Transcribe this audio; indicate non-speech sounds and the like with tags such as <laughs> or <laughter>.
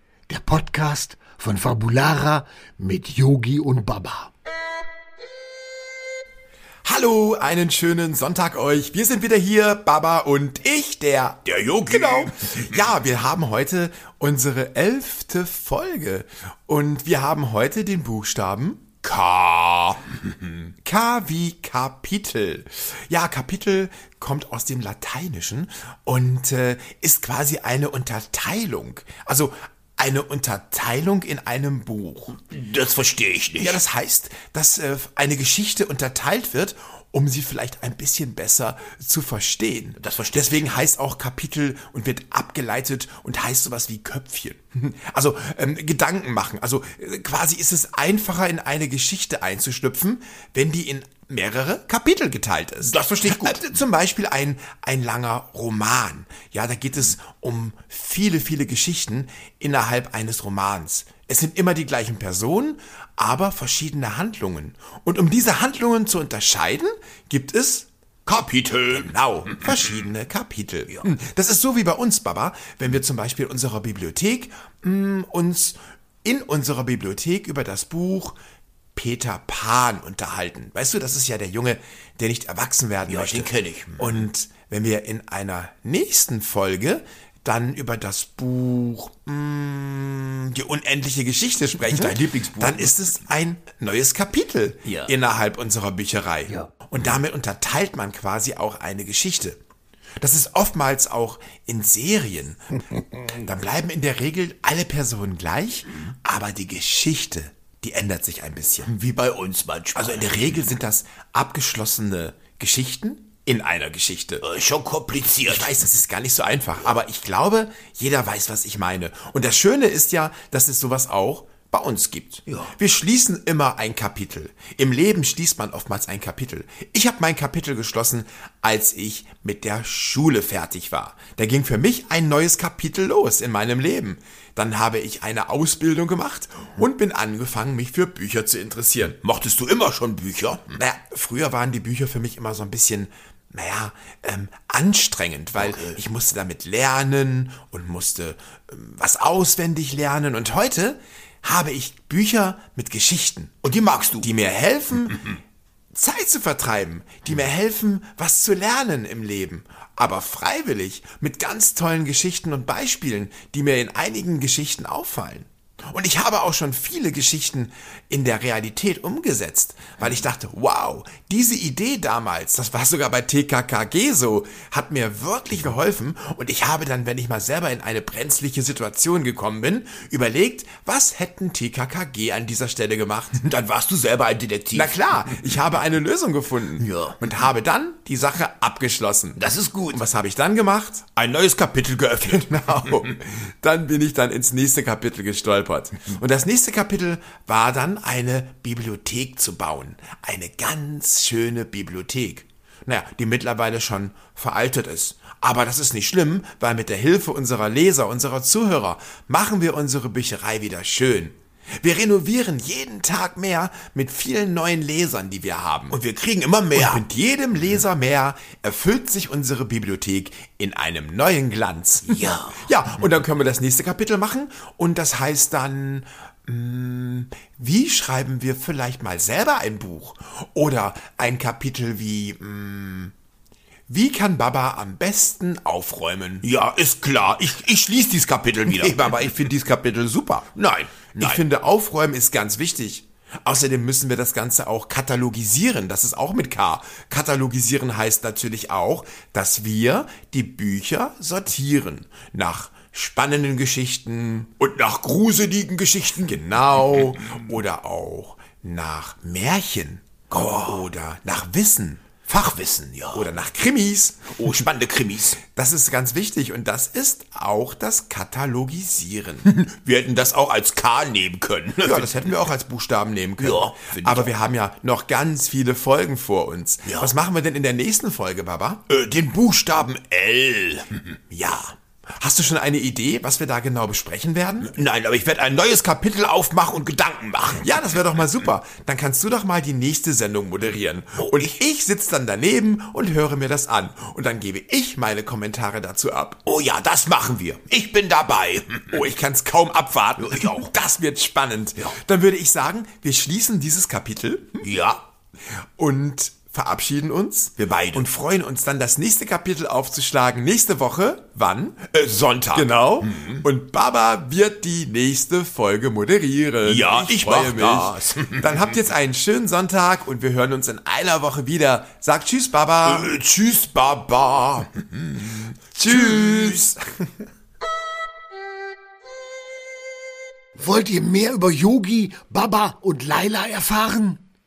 Der Podcast von Fabulara mit Yogi und Baba. Hallo, einen schönen Sonntag euch. Wir sind wieder hier, Baba und ich, der... Der Yogi. Genau. Ja, wir haben heute unsere elfte Folge und wir haben heute den Buchstaben K. K wie Kapitel. Ja, Kapitel kommt aus dem Lateinischen und äh, ist quasi eine Unterteilung. Also eine Unterteilung in einem Buch. Das verstehe ich nicht. Ja, das heißt, dass äh, eine Geschichte unterteilt wird, um sie vielleicht ein bisschen besser zu verstehen. Das verstehe Deswegen heißt auch Kapitel und wird abgeleitet und heißt sowas wie Köpfchen. <laughs> Also ähm, Gedanken machen. Also äh, quasi ist es einfacher, in eine Geschichte einzuschlüpfen, wenn die in mehrere Kapitel geteilt ist. Das verstehe ich gut. Äh, <laughs> Zum Beispiel ein, ein langer Roman. Ja, da geht es um viele, viele Geschichten innerhalb eines Romans. Es sind immer die gleichen Personen, aber verschiedene Handlungen. Und um diese Handlungen zu unterscheiden, gibt es Kapitel. Genau, verschiedene Kapitel. Hm, Das ist so wie bei uns, Baba, wenn wir zum Beispiel in unserer Bibliothek hm, uns in unserer Bibliothek über das Buch Peter Pan unterhalten. Weißt du, das ist ja der Junge, der nicht erwachsen werden Ja, möchte. den kenn ich. Hm. Und wenn wir in einer nächsten Folge dann über das Buch hm, Die unendliche Geschichte sprechen, Dein Lieblingsbuch. dann ist es ein neues Kapitel Ja. innerhalb unserer Bücherei. Ja. Und damit unterteilt man quasi auch eine Geschichte. Das ist oftmals auch in Serien. Da bleiben in der Regel alle Personen gleich, aber die Geschichte, die ändert sich ein bisschen. Wie bei uns manchmal. Also in der Regel sind das abgeschlossene Geschichten in einer Geschichte. Äh, schon kompliziert. Ich weiß, das ist gar nicht so einfach, aber ich glaube, jeder weiß, was ich meine. Und das Schöne ist ja, dass es sowas auch bei uns gibt. Ja. Wir schließen immer ein Kapitel. Im Leben schließt man oftmals ein Kapitel. Ich habe mein Kapitel geschlossen, als ich mit der Schule fertig war. Da ging für mich ein neues Kapitel los in meinem Leben. Dann habe ich eine Ausbildung gemacht und bin angefangen, mich für Bücher zu interessieren. Mochtest du immer schon Bücher? Hm. Naja, früher waren die Bücher für mich immer so ein bisschen, naja, ähm, anstrengend, weil ich musste damit lernen und musste ähm, was auswendig lernen. Und heute habe ich Bücher mit Geschichten. Und die magst du. Die mir helfen, Zeit zu vertreiben, die mir helfen, was zu lernen im Leben. Aber freiwillig, mit ganz tollen Geschichten und Beispielen, die mir in einigen Geschichten auffallen. Und ich habe auch schon viele Geschichten in der Realität umgesetzt, weil ich dachte, wow, diese Idee damals, das war sogar bei TKKG so, hat mir wirklich geholfen und ich habe dann, wenn ich mal selber in eine brenzliche Situation gekommen bin, überlegt, was hätten TKKG an dieser Stelle gemacht? <laughs> Dann warst du selber ein Detektiv. Na klar, ich habe eine Lösung gefunden. Ja. Und habe dann die Sache abgeschlossen. Das ist gut. Und was habe ich dann gemacht? Ein neues Kapitel geöffnet. <laughs> Genau. Dann bin ich dann ins nächste Kapitel gestolpert. Und das nächste Kapitel war dann eine Bibliothek zu bauen. Eine ganz schöne Bibliothek. Naja, die mittlerweile schon veraltet ist. Aber das ist nicht schlimm, weil mit der Hilfe unserer Leser, unserer Zuhörer, machen wir unsere Bücherei wieder schön. Wir renovieren jeden Tag mehr mit vielen neuen Lesern, die wir haben. Und wir kriegen immer mehr. Und mit jedem Leser mehr erfüllt sich unsere Bibliothek in einem neuen Glanz. Ja. Ja, und dann können wir das nächste Kapitel machen und das heißt dann, mh, wie schreiben wir vielleicht mal selber ein Buch? Oder ein Kapitel wie, mh, wie kann Baba am besten aufräumen? ja, ist klar. Ich, ich schließe dieses Kapitel <laughs> wieder. Nee, Baba, ich finde dieses Kapitel super. Nein, nein. Ich finde, aufräumen ist ganz wichtig. Außerdem müssen wir das Ganze auch katalogisieren. Das ist auch mit K. Katalogisieren heißt natürlich auch, dass wir die Bücher sortieren. Nach spannenden Geschichten. Und nach gruseligen Geschichten. Genau. Oder auch nach Märchen. Oder nach Wissen. Fachwissen, ja. Oder nach Krimis. oh, spannende Krimis. Das ist ganz wichtig und das ist auch das Katalogisieren. <laughs> Wir hätten das auch als K nehmen können. Ja, das hätten wir auch als Buchstaben nehmen können. Ja, find ich Aber wir haben ja noch ganz viele Folgen vor uns. Ja. Was machen wir denn in der nächsten Folge, Baba? Äh, den Buchstaben L. <laughs> Ja. Hast du schon eine Idee, was wir da genau besprechen werden? Nein, aber ich werde ein neues Kapitel aufmachen und Gedanken machen. Ja, das wäre doch mal super. Dann kannst du doch mal die nächste Sendung moderieren. Oh, Und ich sitze dann daneben und höre mir das an. Und dann gebe ich meine Kommentare dazu ab. Oh ja, das machen wir. Ich bin dabei. Oh, ich kann es kaum abwarten. Ich auch. Das wird spannend. Dann würde ich sagen, wir schließen dieses Kapitel Ja. und verabschieden uns. Wir beide. Und freuen uns dann, das nächste Kapitel aufzuschlagen. Nächste Woche. Wann? Äh, Sonntag. Mhm. Genau. Und Baba wird die nächste Folge moderieren. Ja, ich freue mach das. <laughs> Dann habt jetzt einen schönen Sonntag und wir hören uns in einer Woche wieder. Sagt Tschüss, Baba. Äh, tschüss, Baba. <laughs> tschüss. Wollt ihr mehr über Yogi, Baba und Laila erfahren?